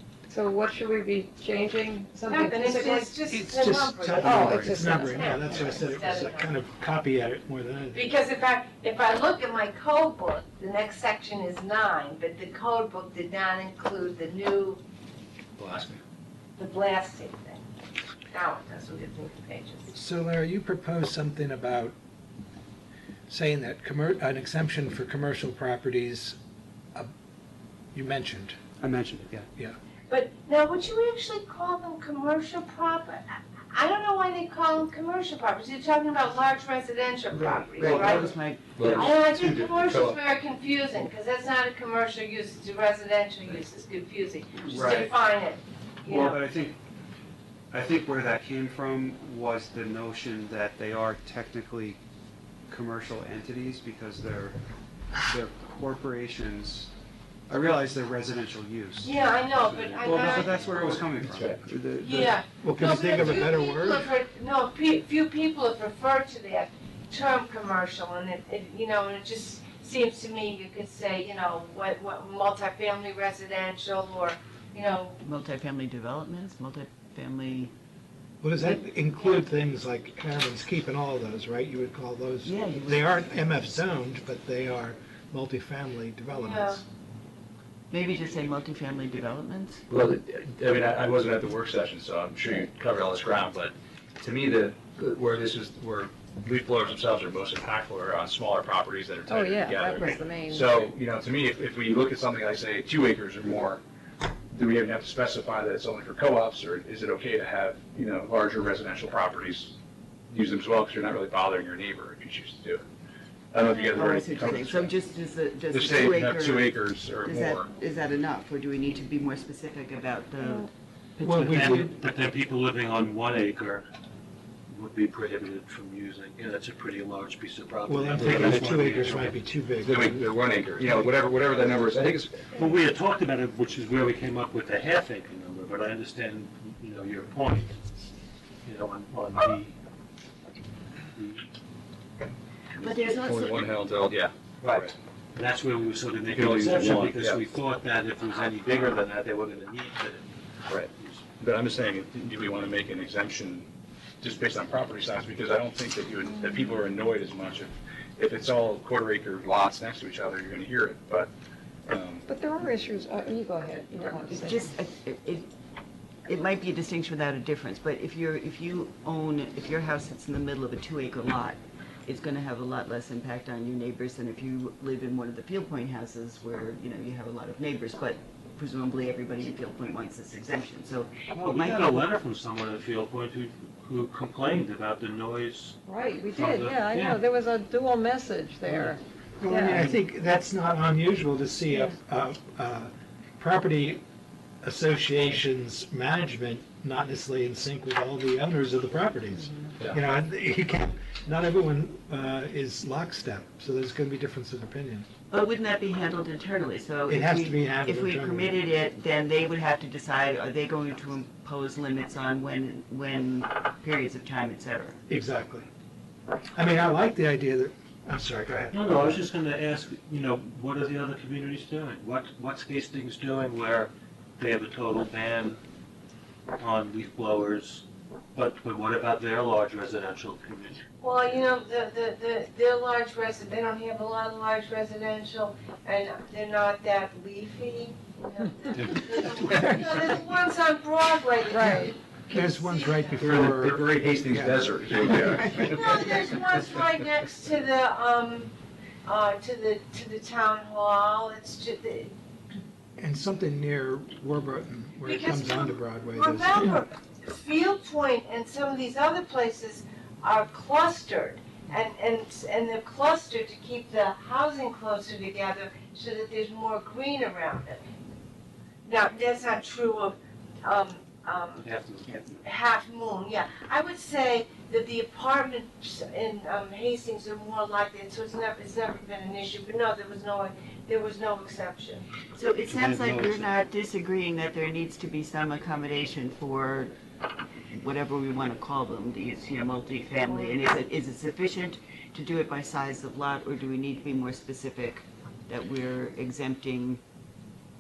So what should we be changing? Something Nothing, it's physically? just, just It's the just numbers. Oh, numbering, it's it's just- numbering, yeah, that's why I said it was a kind of copy edit more than anything. Oh, Because if I, if I look at my code book, the next section is nine, but the code book did not include the new, the blasting thing. Now it does, we get through the pages. So Larry, you proposed something about saying that commer, an exemption for commercial properties, uh, you mentioned. I mentioned it, yeah. But now, would you actually call them commercial proper? I don't know why they call them commercial properties, you're talking about large residential properties, Well, that right? was my, I Well, don't know, I two think different commercial's colors. very confusing, because that's not a commercial use, it's a residential use, it's confusing. Just Right. define it, you well, know, but I think, I think where that came from was the notion that they are technically commercial entities because they're, they're corporations. I realize they're residential use. yeah, I know, but I'm Well, no, but not, that's where it was coming from. That's The- the- yeah. Well, No, but few people have re- No, pe- few people have referred to that term commercial, and it, it, you know, and it just seems to me you could say, you know, what, what, multifamily residential, or, you know, multifamily developments, multifamily, Well, does that include things like Harriman's Keep and all those, right? You would call those, Yeah, you would. they aren't MF zoned, but they are multifamily developments. maybe just say multifamily developments. Well, it- I mean, I I wasn't at the work session, so I'm sure you covered all this ground, but to me, the, where this is, where leaf blowers themselves are most impactful are on smaller properties that are Oh, tighter yeah, that was together. the main. So, you know, to me, if, if we look at something like, say, two acres or more, do we even have to specify that it's only for co-ops, or is it okay to have, you know, larger residential properties use them as well, because you're not really bothering your neighbor if you choose to do it? I don't know if you guys Oh, I already see what you're saying. covered So this. just, does the, does the Just say if two you have two acre, acres or is that, more. is that enough, or do we need to be more specific about the? Well, we particular- did- But then people living on one acre would be prohibited from using, you know, that's a pretty large piece of property. Well, I'm Yeah, thinking the that's two one acres might be too big. Then we, the one acre, you know, whatever, whatever that number is, I think it's, Well, we had talked about it, which is where we came up with the half acre number, but I understand, you know, your point, you know, on, on the, But there's Only also, one handle, yeah. Right. and that's where we were sort of You can making an only use exception, one, because yeah. we thought that if it was any bigger than that, they were gonna need to. Right. But I'm just saying, do we want to make an exemption just based on property size? Because I don't think that you, would- that people are annoyed as much if, if it's all quarter acre lots next to each other, you're going to hear it, but, um, But there are issues, uh, you go ahead. You don't want to it's say. just, it, it- it might be a distinction without a difference, but if you're, if you own, if your house sits in the middle of a two acre lot, it's gonna have a lot less impact on your neighbors than if you live in one of the Field Point houses where, you know, you have a lot of neighbors, but presumably everybody in Field Point wants this exemption, so Well, it we might got a be letter from someone at Field Point who, who complained about the noise. Right, we From did, the- yeah, I yeah. know, there was a dual message there. Well, I mean, I think that's not unusual to see a, a, a property association's management not necessarily in sync with all the owners of the properties. You know, and you can't, not everyone, uh, is lockstep, so there's gonna be difference of opinion. But wouldn't that be handled internally? So It if has we- to be handled If we internally. permitted it, then they would have to decide, are they going to impose limits on when, when periods of time, et cetera? Exactly. I mean, I like the idea that, I'm sorry, go ahead. No, no, I was just gonna ask, you know, what are the other communities doing? What, what's Hastings doing where they have a total ban on leaf blowers? But, but what about their large residential community? Well, you know, the, the, the, they're large resi, they don't have a lot of large residential, and they're not that leafy. you know. No, there's ones on Broadway. that- Right. There's ones right we're in the- before. we're in Hastings Yeah. Desert. No, there's ones right next to the, um, uh, to the, to the town hall, it's just, And something near Warburton, where it Because comes onto Broadway. there's- remember, Field Point and some of these other places are clustered, and, and, and they're clustered to keep the housing closer together so that there's more green around it. Now, that's not true of, um, um, Half of them. Half Moon, yeah. I would say that the apartments in, um, Hastings are more like that, so it's never, it's never been an issue, but no, there was no, there was no exception. So it sounds like no, you're not disagreeing that there needs to be some accommodation for whatever we want to call them, these, you know, multifamily. And is it, is it sufficient to do it by size of lot, or do we need to be more specific that we're exempting